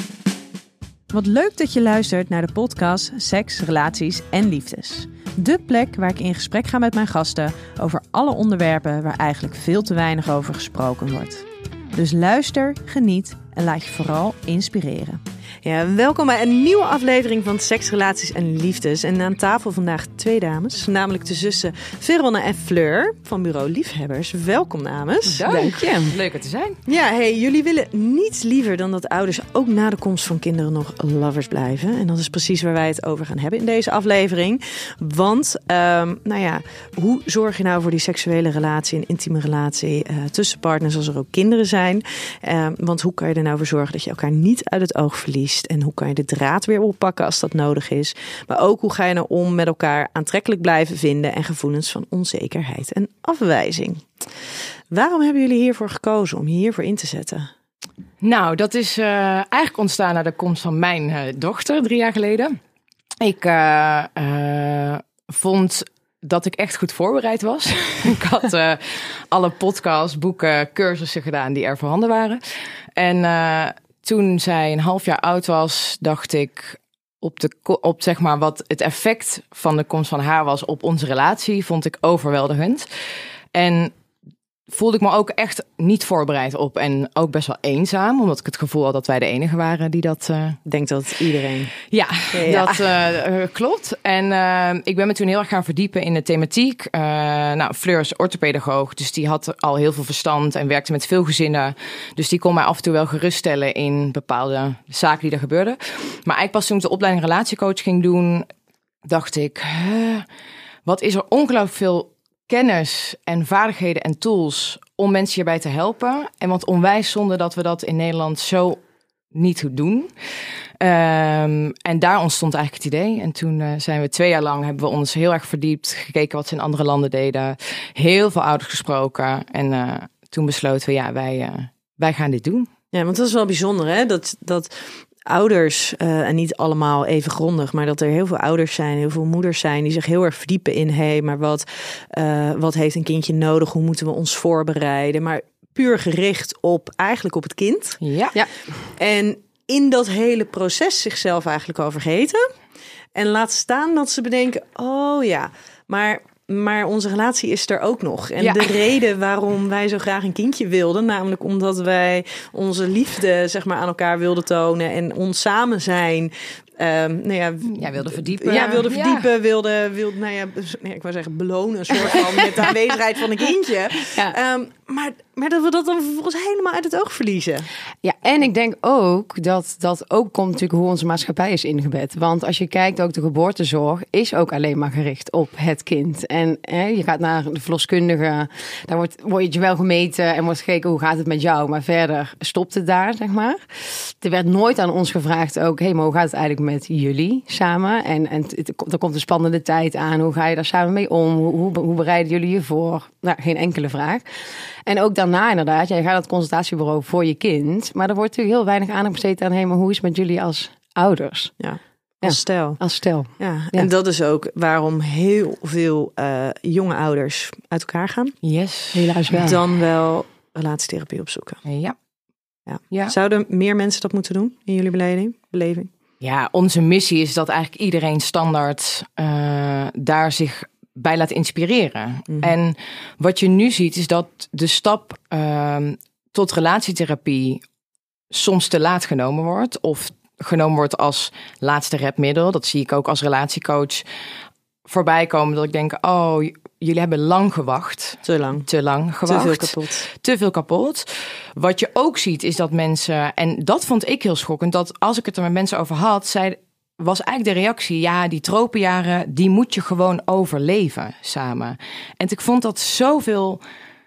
Wat leuk dat je luistert naar de podcast Seks, Relaties en Liefdes. De plek waar ik in gesprek ga met mijn gasten over alle onderwerpen waar eigenlijk veel te weinig over gesproken wordt. Dus luister, geniet en laat je vooral inspireren. Ja, welkom bij een nieuwe aflevering van Seks, Relaties en Liefdes. En aan tafel vandaag twee dames, namelijk de zussen Veronne en Fleur van Bureau Liefhebbers. Welkom dames. Dank je. Leuk er te zijn. Ja, hey, jullie willen niets liever dan dat ouders ook na de komst van kinderen nog lovers blijven. En dat is precies waar wij het over gaan hebben in deze aflevering. Want, ehm, nou ja, hoe zorg je nou voor die seksuele relatie, een intieme relatie eh, tussen partners als er ook kinderen zijn? Ehm, want hoe kan je er nou voor zorgen dat je elkaar niet uit het oog verliest? En hoe kan je de draad weer oppakken als dat nodig is? Maar ook hoe ga je nou om met elkaar aantrekkelijk blijven vinden en gevoelens van onzekerheid en afwijzing? Waarom hebben jullie hiervoor gekozen om hiervoor in te zetten? Nou, dat is uh, eigenlijk ontstaan na de komst van mijn uh, dochter drie jaar geleden. Ik uh, vond dat ik echt goed voorbereid was. ik had alle podcasts, boeken, cursussen gedaan die er voorhanden waren. En toen zij een half jaar oud was, dacht ik op, de, op zeg maar wat het effect van de komst van haar was op onze relatie, vond ik overweldigend. En voelde ik me ook echt niet voorbereid op. En ook best wel eenzaam, omdat ik het gevoel had dat wij de enige waren die dat... Uh... Denk dat iedereen. Ja, dat uh, klopt. En uh, ik ben me toen heel erg gaan verdiepen in de thematiek. nou, Fleur is orthopedagoog, dus die had al heel veel verstand en werkte met veel gezinnen. Dus die kon mij af en toe wel geruststellen in bepaalde zaken die er gebeurden. Maar eigenlijk pas toen ik de opleiding relatiecoach ging doen, dacht ik... wat is er ongelooflijk veel kennis en vaardigheden en tools om mensen hierbij te helpen. En wat onwijs zonde dat we dat in Nederland zo niet doen. Um, en daar ontstond eigenlijk het idee. En toen uh, zijn we twee jaar lang hebben we ons heel erg verdiept, gekeken wat ze in andere landen deden, heel veel ouders gesproken. En uh, toen besloten we, ja, wij, uh, wij gaan dit doen. Ja, want dat is wel bijzonder, hè? Dat, dat ouders, uh, en niet allemaal even grondig, maar dat er heel veel ouders zijn, heel veel moeders zijn die zich heel erg verdiepen in hé, hey, maar wat, uh, wat heeft een kindje nodig? Hoe moeten we ons voorbereiden? Maar puur gericht op eigenlijk op het kind. Ja. ja. En in dat hele proces zichzelf eigenlijk al vergeten. En laat staan dat ze bedenken: oh ja, maar maar onze relatie is er ook nog. En de reden waarom wij zo graag een kindje wilden, namelijk omdat wij onze liefde zeg maar, aan elkaar wilden tonen en ons samen zijn. Um, nou ja, ja, wilde verdiepen. Ja, wilde verdiepen, ja. wilde, wilde, nou ja, nee, ik wou zeggen belonen, een soort van met de aanwezigheid van een kindje. Ja. Um, maar, maar dat we dat dan vervolgens helemaal uit het oog verliezen. Ja, en ik denk ook dat dat ook komt natuurlijk hoe onze maatschappij is ingebed. Want als je kijkt, ook de geboortezorg is ook alleen maar gericht op het kind. En hè, je gaat naar de verloskundige, daar wordt, word je wel gemeten en wordt gekeken hoe gaat het met jou. Maar verder stopt het daar, zeg maar. Er werd nooit aan ons gevraagd ook, hé, hey, hoe gaat het eigenlijk met jullie samen? En, en er komt een spannende tijd aan. Hoe ga je daar samen mee om? Hoe, hoe, hoe bereiden jullie je voor? Nou, geen enkele vraag. En ook daarna inderdaad, jij gaat naar het consultatiebureau voor je kind. Maar er wordt natuurlijk heel weinig aandacht besteed aan, hey, maar hoe is het met jullie als ouders? Ja. Als stel. Als stel. Ja. En dat is ook waarom heel veel uh, jonge ouders uit elkaar gaan. Yes. Helaas wel. Dan wel relatietherapie opzoeken. Ja. ja. ja. Zouden meer mensen dat moeten doen in jullie beleving? beleving? Ja, onze missie is dat eigenlijk iedereen standaard uh, daar zich bij laat inspireren. Mm -hmm. En wat je nu ziet is dat de stap uh, tot relatietherapie soms te laat genomen wordt of genomen wordt als laatste redmiddel. Dat zie ik ook als relatiecoach voorbij komen dat ik denk, oh, jullie hebben lang gewacht. Te lang. Te lang gewacht. Te veel kapot. Te veel kapot. Wat je ook ziet is dat mensen, en dat vond ik heel schokkend, dat als ik het er met mensen over had, zei, was eigenlijk de reactie, ja, die tropenjaren, die moet je gewoon overleven samen. En ik vond dat zoveel,